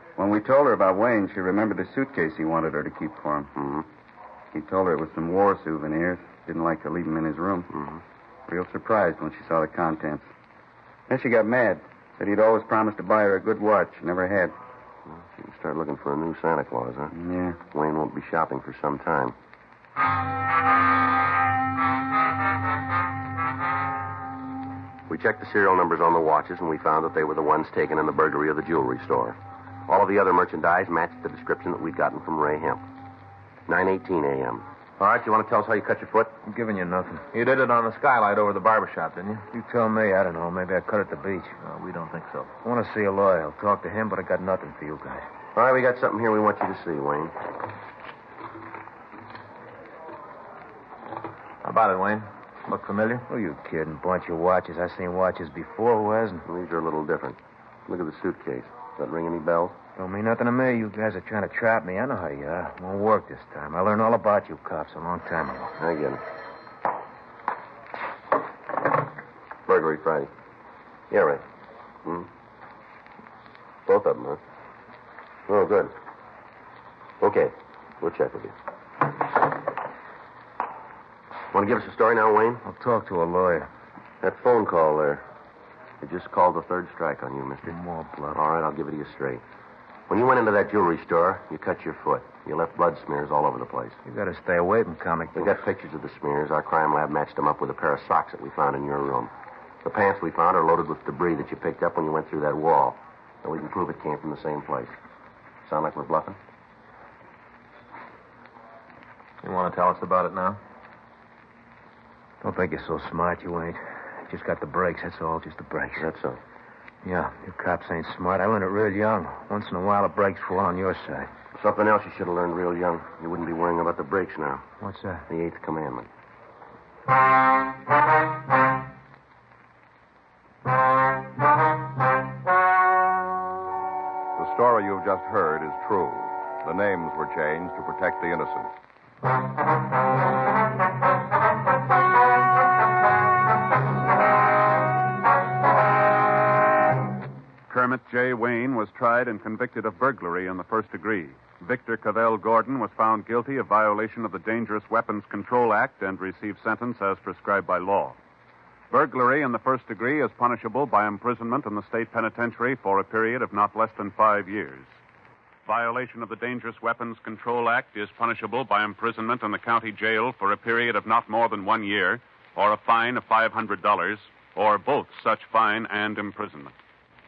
When we told her about Wayne, she remembered the suitcase he wanted her to keep for him. Mm-hmm. He told her it was some war souvenirs. Didn't like to leave them in his room. Mhm. Mm-hmm. Real surprised when she saw the contents. Then she got mad. Said he'd always promised to buy her a good watch. Never had. You can start looking for a new Santa Claus, huh? Yeah. Wayne won't be shopping for some time. We checked the serial numbers on the watches, and we found that they were the ones taken in the burglary of the jewelry store. All of the other merchandise matched the description that we'd gotten from Ray Hemp. 9.18 a.m. All right, you want to tell us how you cut your foot? I'm giving you nothing. You did it on the skylight over the barber shop, didn't you? You tell me. I don't know. Maybe I cut at the beach. No, we don't think so. I want to see a lawyer. I'll talk to him, but I got nothing for you guys. All right, we got something here we want you to see, Wayne. How about it, Wayne? Look familiar? Who you kidding? Bunch of watches. I seen watches before. Who hasn't? These are a little different. Look at the suitcase. Does that ring any bells? Don't mean nothing to me. You guys are trying to trap me. I know how you are. Won't work this time. I learned all about you cops a long time ago. I get it. Burglary Friday. Yeah, right. Hmm. Both of them, huh? Oh, good. Okay. We'll check with you. Want to give us a story now, Wayne? I'll talk to a lawyer. That phone call there. It just called the third strike on you, mister. More blood. All right, I'll give it to you straight. When you went into that jewelry store, you cut your foot. You left blood smears all over the place. You gotta stay away from comic We books. got pictures of the smears. Our crime lab matched them up with a pair of socks that we found in your room. The pants we found are loaded with debris that you picked up when you went through that wall. And we can prove it came from the same place. Sound like we're bluffing? You want to tell us about it now? Don't think you're so smart, you ain't. Just got the breaks, that's all, just the breaks. That's so. Yeah, you cops ain't smart. I learned it real young. Once in a while, the breaks fall on your side. Something else you should have learned real young. You wouldn't be worrying about the brakes now. What's that? The eighth commandment. The story you've just heard is true. The names were changed to protect the innocent. Kermit J. Wayne was tried and convicted of burglary in the first degree. Victor Cavell Gordon was found guilty of violation of the Dangerous Weapons Control Act and received sentence as prescribed by law. Burglary in the first degree is punishable by imprisonment in the state penitentiary for a period of not less than five years. Violation of the Dangerous Weapons Control Act is punishable by imprisonment in the county jail for a period of not more than one year, or a fine of $500, or both such fine and imprisonment.